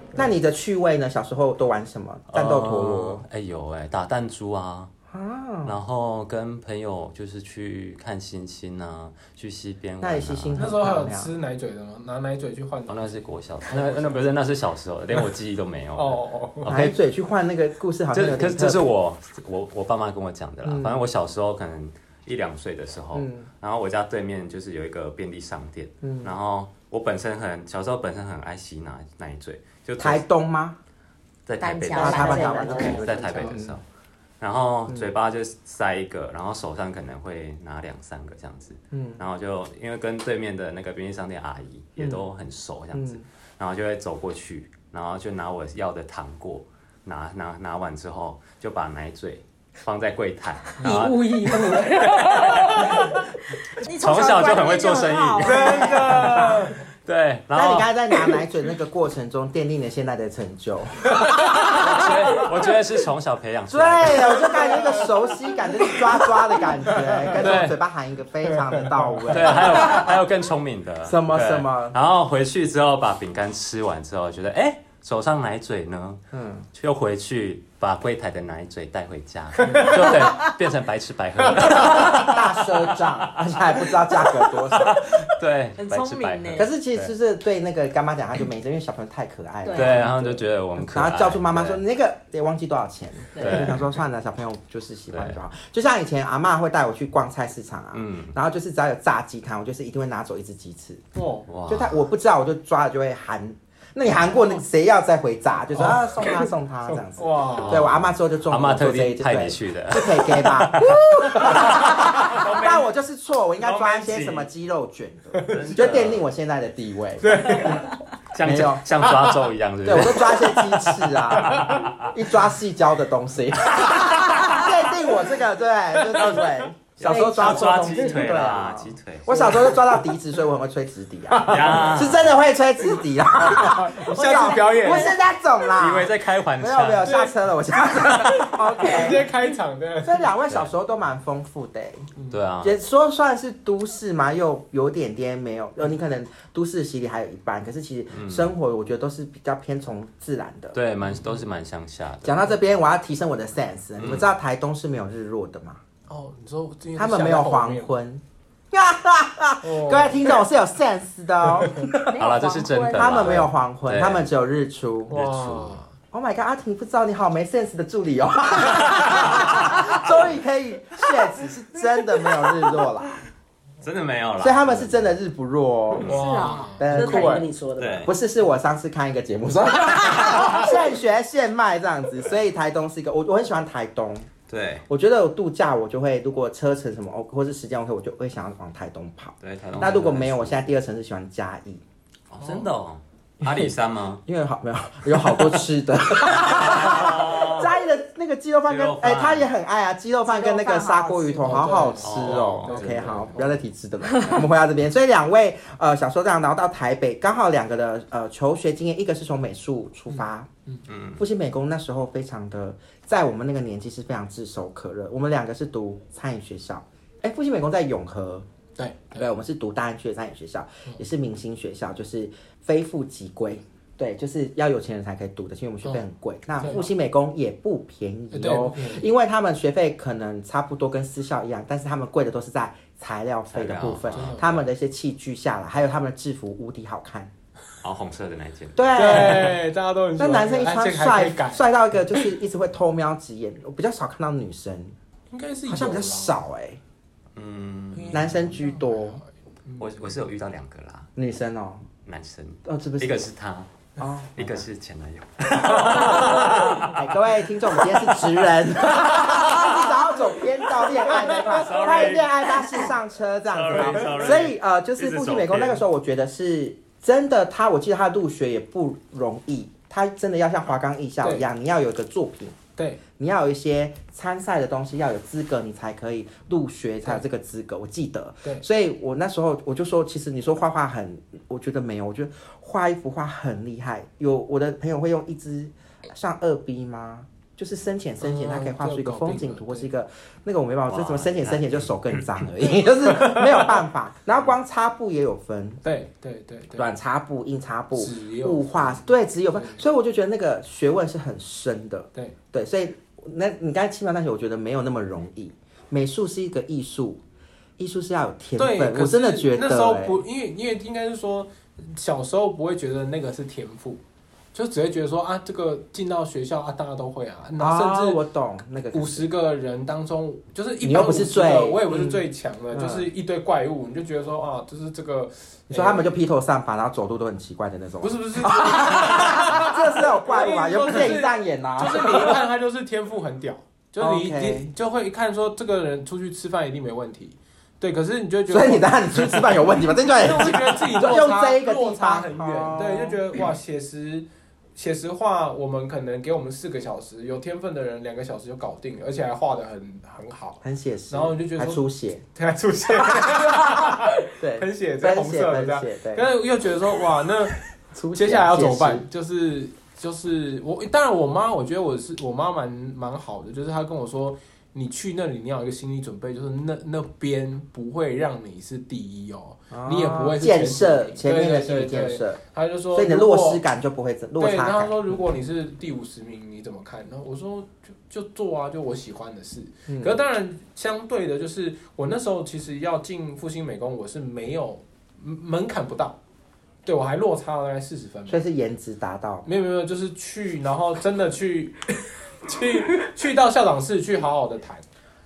那你的趣味呢？小时候都玩什么？战斗陀螺呃，哎、有哎、打弹珠啊，啊？然后跟朋友就是去看星星啊，去溪边玩、啊。那你星星那时候还有吃奶嘴的吗？拿奶嘴去换哦，的。那是国小，那那不是，那是小时候，连我记忆都没有。哦，哦哦，奶嘴去啊换那个故事好像有这点这特这是别我我我爸妈跟我讲的啦。嗯反正我小时候可能一两岁的时候，嗯然后我家对面就是有一个便利商店，嗯然后我本身很小时候本身很爱洗奶奶嘴，就台东吗？在台北板的桥时候板桥在台北的时候，然后嘴巴就塞一个，然后手上可能会拿两三个这样子，嗯，然后就因为跟对面的那个便利商店阿姨也都很熟这样子，然后就会走过去，然后就拿我要的糖果，拿拿拿完之后就把奶嘴放在柜台，然后以物易物，你从啊小就很会做生意观念就很好真的。对，然那你后刚才在拿奶嘴那个过程中，奠定了现在的成 就。所以我觉得是从小培养出对，来的。我就感觉那个熟悉感，就是抓抓的感觉，跟对从嘴巴含一个非常的到位。 对，还有还有更聪明的， 什么对什么然后回去之后把饼干吃完之后，觉得哎、诶手上奶嘴呢，嗯，就回去把柜台的奶嘴带回 家，就等变成白吃白喝了。大赊账，而且还不知道价格多 少。对，很白聪吃白明呢可喝。是其实就是对那个干妈讲，她就没辙，因为小朋友太可爱了。对，然后就觉得我们可爱，然后叫住妈妈说：“对你那个也忘记多少钱。”对想说算了，小朋友就是喜欢就好。就像以前阿嬷会带我去逛菜市场啊，嗯然后就是只要有炸鸡摊，我就是一定会拿走一只鸡翅。哦，哇就他我不知道，我就抓了就会喊。那你喊过那谁要再回炸，就说啊送他送 他这 样子。哇，对我阿妈之后就中阿妈了特做这地一对，派你去的， 就可以给吧。那我就是错，我应该抓一些什么鸡肉卷的，就奠定我现在的地位。像没有像抓周一样，是不对，我是？都抓一些鸡翅啊，一抓细胶的东西，奠定我这个对，就地位。小时候抓要错抓东西鸡腿对啦啊，鸡腿我小时候就抓到笛子，所以我很会吹直笛 啊，呀是真的会吹直笛啊。下次表演不是那种啦，以为在开玩没有笑没，有下车了，我下车了。 直 OK，接开场的，这两位小时候都蛮丰富的、欸，对啊，也说算是都市嘛，又有点点没有，呃，你可能都市洗礼还有一半，可是其实生活我觉得都是比较偏从自然的。嗯对，蛮都是蛮乡下的。讲到这边，我要提升我的 sense。你们嗯知道台东是没有日落的吗？哦，你说今天他们没有黄 昏。各位听众是有 sense 的 哦，没有好了这是真的黄昏他们没有黄昏，对他们只有日出。哇， Oh my god，阿婷不知道你好没 sense 的助理哦， 终于可以确指是真的没有日落啦，真的没有啦，所以他们是真的日不落哦。是嗯啊，这是但凯跟你说的吧。对，不是，是我上次看一个节目说 现学现卖这样子，所以台东是一个我我很喜欢台东，对我觉得我度假我就会如果车程什么 OK 或是时间 OK，我就会想要往台东跑。对，台东那如果没有，我现在第二城市喜欢嘉义，哦真的哦，嗯阿里山吗？因为好没有有好多吃的。嘉义的那个鸡肉饭鸡跟肉饭哎、他也很爱啊，鸡肉饭跟那个砂锅鱼头鸡肉好饭好好吃吃哦。哦 OK，对好，不要再提吃的了，我们回到这边。所以两位呃想说这样，然后到台北，刚好两个的呃求学经验，一个是从美术出发，嗯，复兴美工那时候非常的，在我们那个年纪是非常炙手可热。我们两个是读餐饮学校，哎、复兴美工在永和，对，对，我们是读大安区的餐饮学校，嗯也是明星学校，就是非富即贵。对，就是要有钱人才可以读的，因为我们学费很贵。那嗯对复兴美工也不便宜对哦不便宜，因为他们学费可能差不多跟私校一样，但是他们贵的都是在材料费的材料部分真的，他们的一些器具下来，还有他们的制服无敌好看。哦，红色的那一件，对，对，大家都很喜那欢。男生一而穿且还可帅以改，帅到一个就是一直会偷瞄几眼，我比较少看到女生，应该是有好像比较啦，少哎、嗯，男生居多，我我是有遇到两个啦，女生哦，男生，哦，是不是？一个是他，哦，一个是前男友， 哎，各位听众，我们今天是直人，一直想要走偏到恋爱那一块， Sorry 他恋爱巴士上车这样子嘛 Sorry，sorry 所以呃，就一是直复走兴美工那偏个时候，我觉得是真的他，我记得他入学也不容易，他真的要像华冈艺校一样，你要有一个作品。对，你要有一些参赛的东西，要有资格，你才可以入学，才有这个资格。我记得，对所以我那时候我就说，其实你说画画很，我觉得没有，我觉得画一幅画很厉害。有我的朋友会用一支像二 B 吗？就是深浅深浅，嗯它可以画出一个风景图对或是一个那个我没办法，哇这怎么深浅深浅就手更脏而 已， 就是没有办法。然后光擦布也有分，对，对，对，对，软擦布、硬擦布、只有雾化，对，只有分对。所以我就觉得那个学问是很深的。对，对，所以那你刚才轻描淡写，我觉得没有那么容易。美术是一个艺术，艺术是要有天对，分。可我是真的觉得、那时候欸不，因为因为应该是说，小时候不会觉得那个是天赋，就只会觉得说啊，这个进到学校啊，大家都会啊，那啊，甚至。我懂那个感觉五十个人当中，就是一你又般不是50最个我也不是最强的，嗯就是一堆怪物，你就觉得说啊，就是这个，哎你说他们就披头散发，然后走路都很奇怪的那种。不是，不 是，这是有怪物啊，我有跟你说电影上演啊。 就是你一看他就是天赋很屌，就是你 OK 你就会一看说这个人出去吃饭一定没问题，对，可是你就会觉得所以你当然你出去吃饭有问题吧？真 因为我的，就觉 得自己落用差这一个地落差方很哦远，对，就觉得哇，写实写实画，我们可能给我们四个小时，有天分的人两个小时就搞定了，而且还画的很很好，很写实，然后我就觉得还说出血，才出现 对，喷血在喷红血色的喷这样，血，对，但是又觉得说哇， 那出血接下来要怎么血办？就是就是我，当然我妈，我觉得我是我妈蛮蛮好的，就是她跟我说，你去那里你要有一个心理准备，就是那那边不会让你是第一哦，丝？啊你也不会是建设全体前面的对对心理对对建设，她就说，所以你的如果落失感就不会增落对，差然后她感。说如果你是第五十名，你怎么看？然后我说就就做啊，就我喜欢的事。嗯可是当然，相对的，就是我那时候其实要进复兴美工，我是没有门门槛不到，对我还落差了大概四十分吧。所以是颜值达到，没有没有没有，就是去，然后真的去， 去去到校长室去好好的谈。